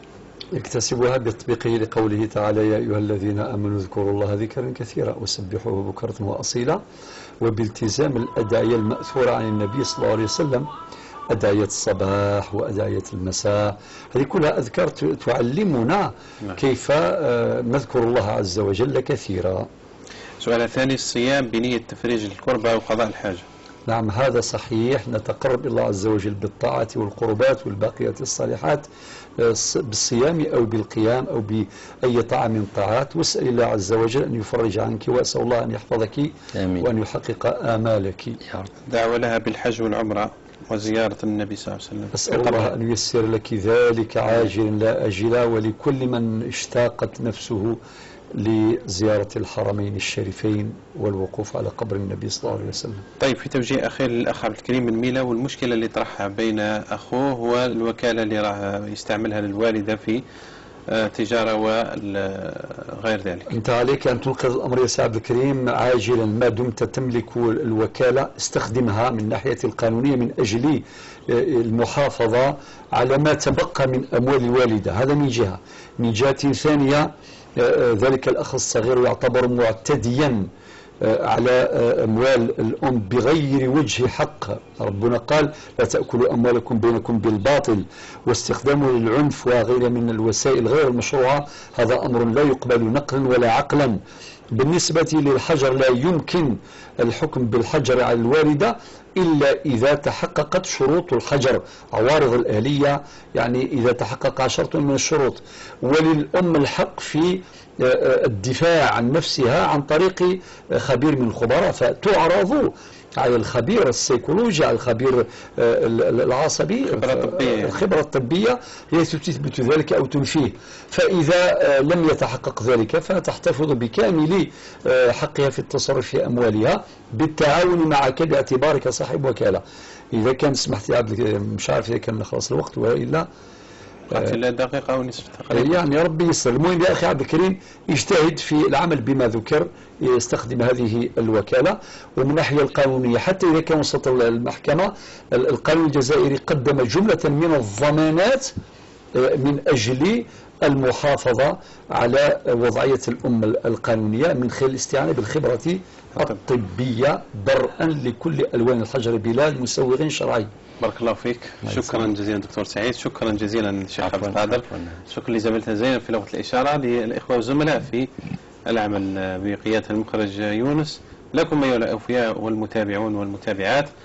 يكتسبها بتطبيقه لقوله تعالى يا أيها الذين آمنوا اذكروا الله ذكرا كثيرا وسبحوه بكرة وأصيلا وبالتزام الأدعية المأثورة عن النبي صلى الله عليه وسلم أدعية الصباح وأدعية المساء. هذه كلها أذكار تعلمنا نعم. كيف آه، نذكر الله عز وجل كثيرا. السؤال الثاني الصيام بنية تفريج الكربة وقضاء الحاجة؟ نعم هذا صحيح. نتقرب إلى الله عز وجل بالطاعة والقربات والباقيات الصالحات. بالصيام أو بالقيام أو بأي طاعة من الطاعات واسأل الله عز وجل أن يفرج عنك وأسأل الله أن يحفظك آمين. وأن يحقق آمالك. يا رب. دعوة لها بالحج والعمرة وزيارة النبي صلى الله عليه وسلم. أسأل الله أن ييسر لك ذلك عاجلا لا أجلا ولكل من اشتاقت نفسه لزيارة الحرمين الشريفين والوقوف على قبر النبي صلى الله عليه وسلم. طيب في توجيه أخير للأخ عبد الكريم من ميلا والمشكلة اللي طرحها بين أخوه والوكالة اللي راه يستعملها للوالدة في آه، تجارة وغير ذلك. أنت عليك أن تنقذ الأمر يا سي عبد الكريم عاجلا. ما دمت تملك الوكالة استخدمها من ناحية القانونية من أجل المحافظة على ما تبقى من أموال الوالدة. هذا من جهة. من جهة ثانية ذلك الأخ الصغير يعتبر معتديا على أموال الأم بغير وجه حق. ربنا قال لا تأكلوا أموالكم بينكم بالباطل واستخدامه للعنف وغير من الوسائل غير المشروعة. هذا أمر لا يقبل نقلا ولا عقلا. بالنسبة للحجر لا يمكن الحكم بالحجر على الوالدة إلا إذا تحققت شروط الحجر. عوارض الآلية يعني إذا تحقق شرط من الشروط. وللأم الحق في الدفاع عن نفسها عن طريق خبير من الخبراء فتعرض على الخبير السيكولوجي على الخبير العصبي الخبرة الطبية. الخبرة الطبية هي تثبت ذلك أو تنفيه فإذا لم يتحقق ذلك فتحتفظ بكامل حقها في التصرف في أموالها بالتعاون معك باعتبارك صاحب وكالة إذا كان سمحت يا عبد مش عارف إذا كان خلاص الوقت وإلا قاتل دقيقة أو نصف دقيقة يعني ربي يسر المهم يا أخي عبد الكريم اجتهد في العمل بما ذكر يستخدم هذه الوكالة. ومن الناحية القانونية حتى إذا كان وسط المحكمة القانون الجزائري قدم جملة من الضمانات من أجل المحافظة على وضعية الأم القانونية من خلال الاستعانة بالخبرة الطبية درءا لكل ألوان الحجر بلا مسوغ شرعي بارك الله فيك. شكرا جزيلا دكتور سعيد. شكرا جزيلا الشيخ عبد القادر. شكرا لزميلتنا زينب في لغة الإشارة للإخوة والزملاء في العمل بقيادة المخرج يونس. لكم أيها الأوفياء والمتابعون والمتابعات